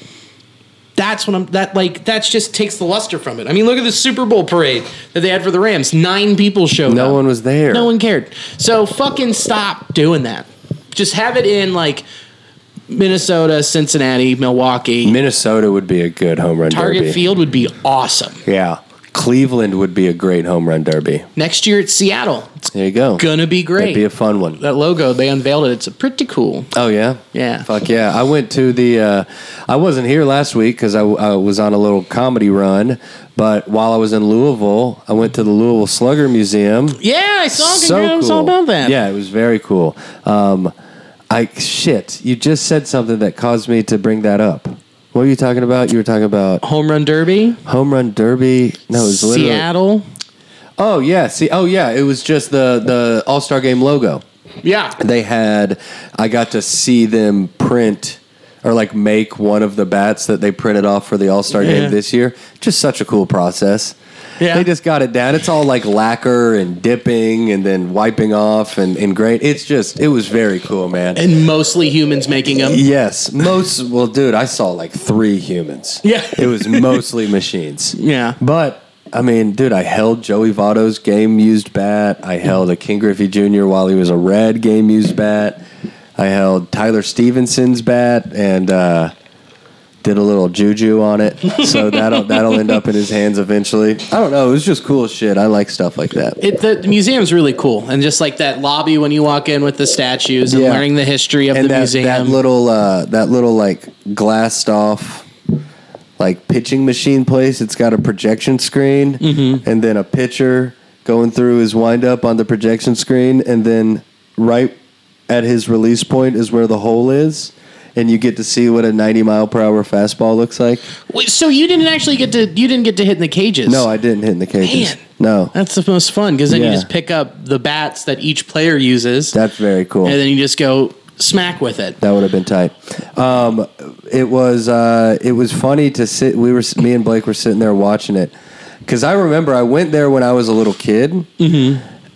that's what I'm. That like that's just takes the luster from it. I mean, look at the Super Bowl parade that they had for the Rams. Nine people showed up. No one was there. Oh, No one cared. So fucking stop doing that. Just have it in like Minnesota, Cincinnati, Milwaukee. Minnesota would be a good home run Target derby. Field would be awesome. Yeah. Cleveland would be a great home run derby. Next year it's Seattle. It's There you go. gonna be That'd great. be a fun one. that logo they unveiled it. It's a pretty cool. Oh yeah, Yeah. Fuck yeah! I went to the. Uh, I wasn't here last week because I, I was on a little comedy run, but while I was in Louisville, I went to the Louisville Slugger Museum. Yeah, I saw. Congrats all about that. Yeah, it was very cool. Um, I shit, you just said something that caused me to bring that up. What were you talking about? You were talking about Home run derby. home run derby. No, it was literally Seattle. Oh yeah, see, oh yeah, it was just the the All Star Game logo. Yeah. They had, I got to see them print or like make one of the bats that they printed off for the All Star Yeah. Game this year. Just such a cool process. Yeah. They just got it down. It's all like lacquer and dipping and then wiping off and, and great. It's just, it was very cool, man. And mostly humans making them. yes, most, well, dude, I saw like three humans. Yeah. It was mostly machines. Yeah. But I mean, dude, I held Joey Votto's game used bat. I held a King Griffey Jr. while he was a red game used bat. I held Tyler Stevenson's bat and uh, did a little juju on it. So that'll that'll end up in his hands eventually. I don't know. It was just cool as shit. I like stuff like that. It, the, the museum's really cool, and just like that lobby when you walk in with the statues and Yeah. learning the history of and the that, museum. that little uh, that little like glassed off like pitching machine place it's got a projection screen Mm-hmm. and then a pitcher going through his windup on the projection screen and then right at his release point is where the hole is and you get to see what a 90 mile per hour fastball looks like Wait, so you didn't actually get to you didn't get to hit in the cages. no i didn't hit in the cages Man. no That's the most fun because then you Yeah. just pick up the bats that each player uses, that's very cool and then you just go smack with it. That would have been tight. Um, it was uh, it was funny to sit. We were me Mm-hmm. and Blake were sitting there watching it because I remember I went there when I was a little kid,